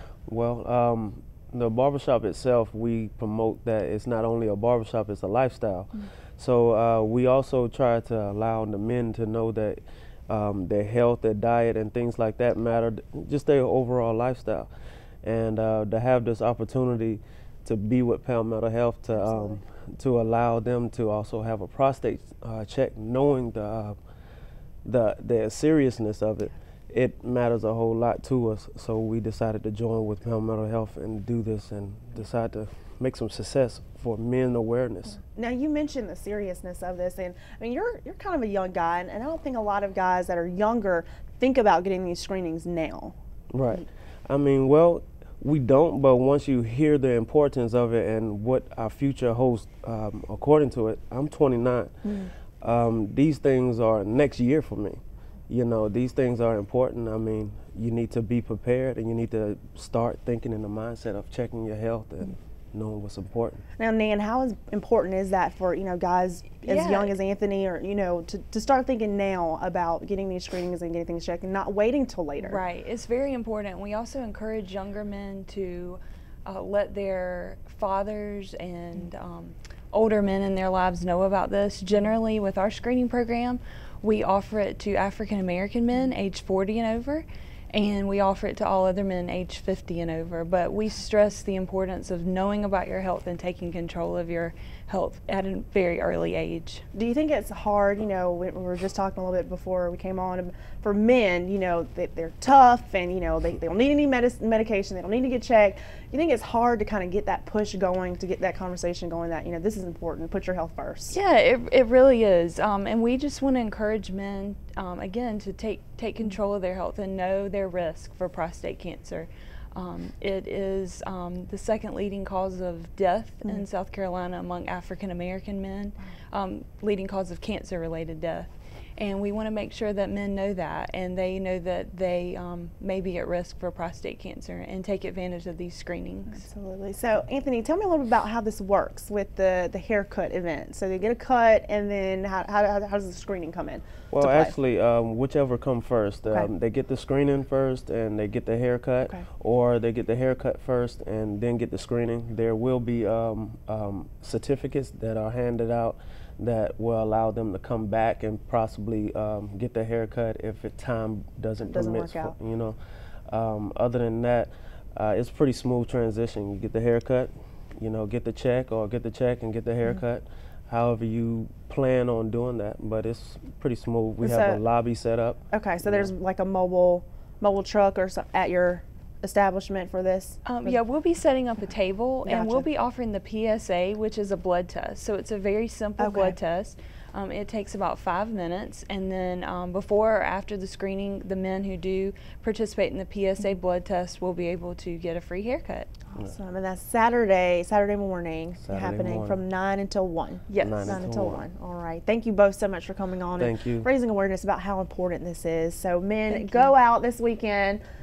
Well, um, the barbershop itself, we promote that it's not only a barbershop, it's a lifestyle. Mm -hmm. So uh, we also try to allow the men to know that um, their health, their diet, and things like that matter, just their overall lifestyle. And uh, to have this opportunity to be with Palmetto Health to um, to allow them to also have a prostate uh, check, knowing the uh, the the seriousness of it it matters a whole lot to us. So we decided to join with Palmetto Health and do this and decide to make some success for men awareness. Now you mentioned the seriousness of this, and I mean you're you're kind of a young guy, and, and I don't think a lot of guys that are younger think about getting these screenings now. Right. I mean, well, we don't, but once you hear the importance of it and what our future holds, um, according to it, I'm 29. Mm. Um, these things are next year for me you know, these things are important. I mean, you need to be prepared and you need to start thinking in the mindset of checking your health and knowing what's important. Now, Nan, how is important is that for, you know, guys as yeah. young as Anthony or, you know, to, to start thinking now about getting these screenings and getting things checked and not waiting till later? Right. It's very important. We also encourage younger men to uh, let their fathers and um, older men in their lives know about this. Generally, with our screening program, we offer it to African American men age 40 and over, and we offer it to all other men age 50 and over. But we stress the importance of knowing about your health and taking control of your health at a very early age. Do you think it's hard, you know, we were just talking a little bit before we came on, for men, you know, they, are tough and, you know, they, they don't need any medication, they don't need to get checked. You think it's hard to kind of get that push going, to get that conversation going that, you know, this is important, put your health first? Yeah, it, it really is. Um, and we just want to encourage men, um, again, to take, take control of their health and know their risk for prostate cancer. Um, it is um, the second leading cause of death mm. in South Carolina among African American men, um, leading cause of cancer related death. And we want to make sure that men know that and they know that they um, may be at risk for prostate cancer and take advantage of these screenings. Absolutely. So, Anthony, tell me a little bit about how this works with the, the haircut event. So, they get a cut and then how, how, how does the screening come in? Well, actually, um, whichever come first. Okay. Um, they get the screening first and they get the haircut, okay. or they get the haircut first and then get the screening. There will be um, um, certificates that are handed out that will allow them to come back and possibly um, get their haircut if it, time doesn't, doesn't permit. For, you know, um, other than that, uh, it's pretty smooth transition. You get the haircut, you know, get the check or get the check and get the mm-hmm. haircut. Mm -hmm. However you plan on doing that, but it's pretty smooth. We so, have a lobby set up. Okay, so there's know. like a mobile mobile truck or so at your establishment for this? Um, yeah, we'll be setting up a table gotcha. and we'll be offering the PSA, which is a blood test. So it's a very simple okay. blood test. Um, it takes about five minutes, and then um, before or after the screening, the men who do participate in the PSA blood test will be able to get a free haircut. Awesome, and that's Saturday, Saturday morning, Saturday happening morning. from nine until one. Yes, nine, nine until, one. one. All right, thank you both so much for coming on Thank and you. raising awareness about how important this is. So, men, thank go you. out this weekend